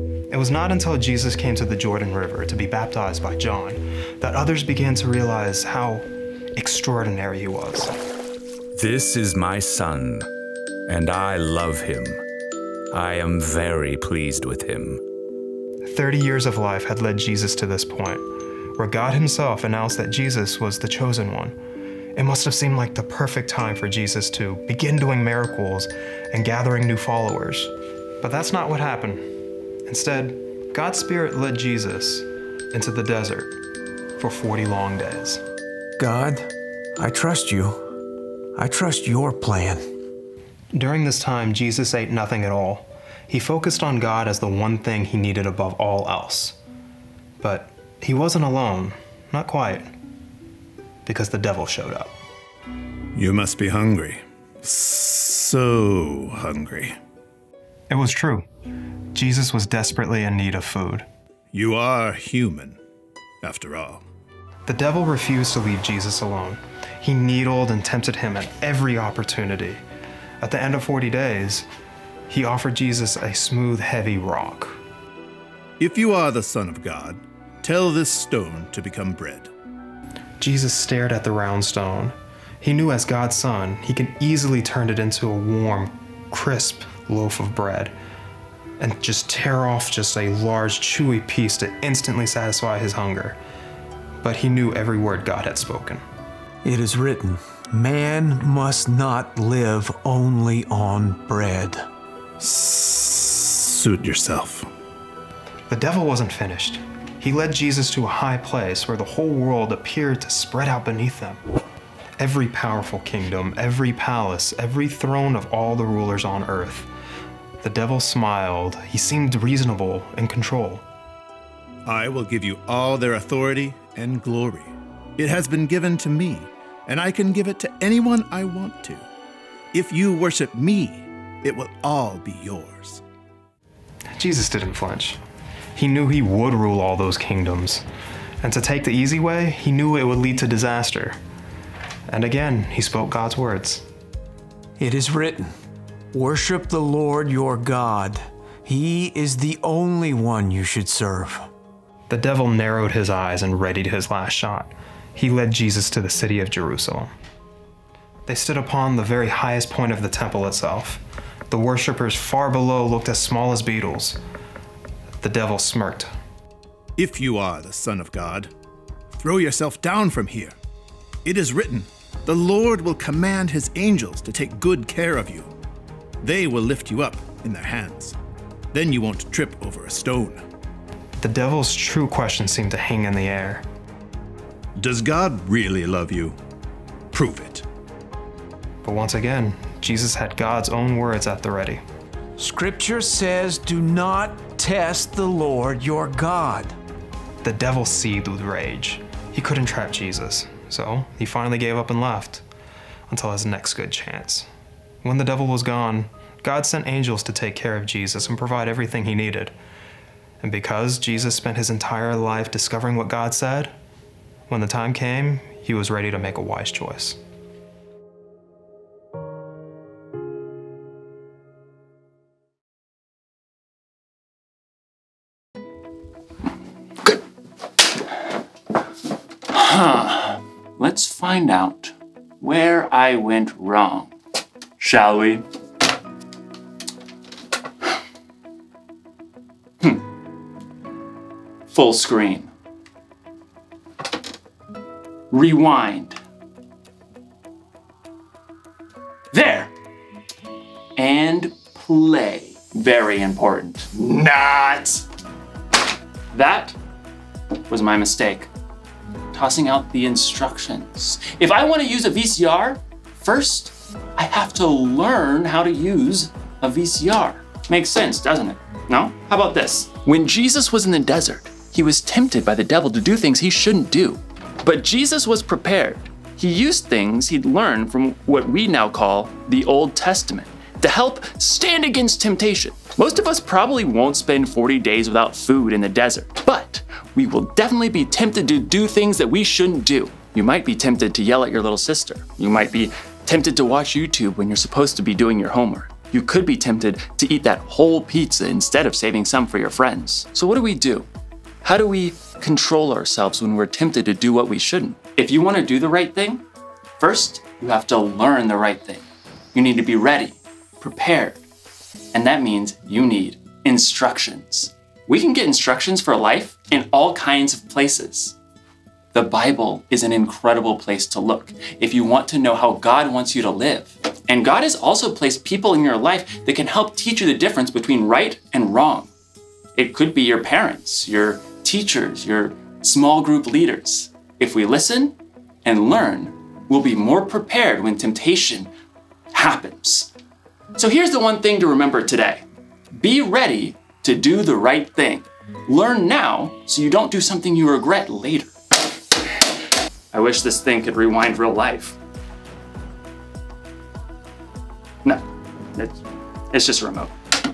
It was not until Jesus came to the Jordan River to be baptized by John that others began to realize how extraordinary he was. This is my son, and I love him. I am very pleased with him. Thirty years of life had led Jesus to this point, where God Himself announced that Jesus was the chosen one. It must have seemed like the perfect time for Jesus to begin doing miracles and gathering new followers. But that's not what happened. Instead, God's Spirit led Jesus into the desert for 40 long days. God, I trust you. I trust your plan. During this time, Jesus ate nothing at all. He focused on God as the one thing he needed above all else. But he wasn't alone, not quite, because the devil showed up. You must be hungry. So hungry. It was true. Jesus was desperately in need of food. You are human, after all. The devil refused to leave Jesus alone. He needled and tempted him at every opportunity. At the end of 40 days, he offered Jesus a smooth, heavy rock. If you are the Son of God, tell this stone to become bread. Jesus stared at the round stone. He knew as God's son, he could easily turn it into a warm, crisp loaf of bread and just tear off just a large, chewy piece to instantly satisfy his hunger. But he knew every word God had spoken. It is written, Man must not live only on bread. Suit yourself. The devil wasn't finished. He led Jesus to a high place where the whole world appeared to spread out beneath them. Every powerful kingdom, every palace, every throne of all the rulers on earth. The devil smiled. He seemed reasonable, and control. I will give you all their authority and glory. It has been given to me, and I can give it to anyone I want to. If you worship me, it will all be yours. Jesus didn't flinch. He knew he would rule all those kingdoms. And to take the easy way, he knew it would lead to disaster. And again, he spoke God's words. It is written, Worship the Lord your God. He is the only one you should serve. The devil narrowed his eyes and readied his last shot. He led Jesus to the city of Jerusalem. They stood upon the very highest point of the temple itself. The worshippers far below looked as small as beetles. The devil smirked. If you are the Son of God, throw yourself down from here. It is written, The Lord will command his angels to take good care of you. They will lift you up in their hands. Then you won't trip over a stone. The devil's true question seemed to hang in the air. Does God really love you? Prove it. But once again, Jesus had God's own words at the ready. Scripture says, Do not test the Lord your God. The devil seethed with rage. He couldn't trap Jesus, so he finally gave up and left until his next good chance. When the devil was gone, God sent angels to take care of Jesus and provide everything he needed. And because Jesus spent his entire life discovering what God said, when the time came, he was ready to make a wise choice. Find out where I went wrong, shall we? Hmm. Full screen. Rewind. There. And play. Very important. Not. That was my mistake tossing out the instructions. If I want to use a VCR, first I have to learn how to use a VCR. Makes sense, doesn't it? No? How about this? When Jesus was in the desert, he was tempted by the devil to do things he shouldn't do. But Jesus was prepared. He used things he'd learned from what we now call the Old Testament to help stand against temptation. Most of us probably won't spend 40 days without food in the desert, but we will definitely be tempted to do things that we shouldn't do. You might be tempted to yell at your little sister. You might be tempted to watch YouTube when you're supposed to be doing your homework. You could be tempted to eat that whole pizza instead of saving some for your friends. So, what do we do? How do we control ourselves when we're tempted to do what we shouldn't? If you want to do the right thing, first, you have to learn the right thing. You need to be ready, prepared, and that means you need instructions. We can get instructions for life in all kinds of places. The Bible is an incredible place to look if you want to know how God wants you to live. And God has also placed people in your life that can help teach you the difference between right and wrong. It could be your parents, your teachers, your small group leaders. If we listen and learn, we'll be more prepared when temptation happens. So here's the one thing to remember today be ready to do the right thing. Learn now so you don't do something you regret later. I wish this thing could rewind real life. No, it's, it's just a remote.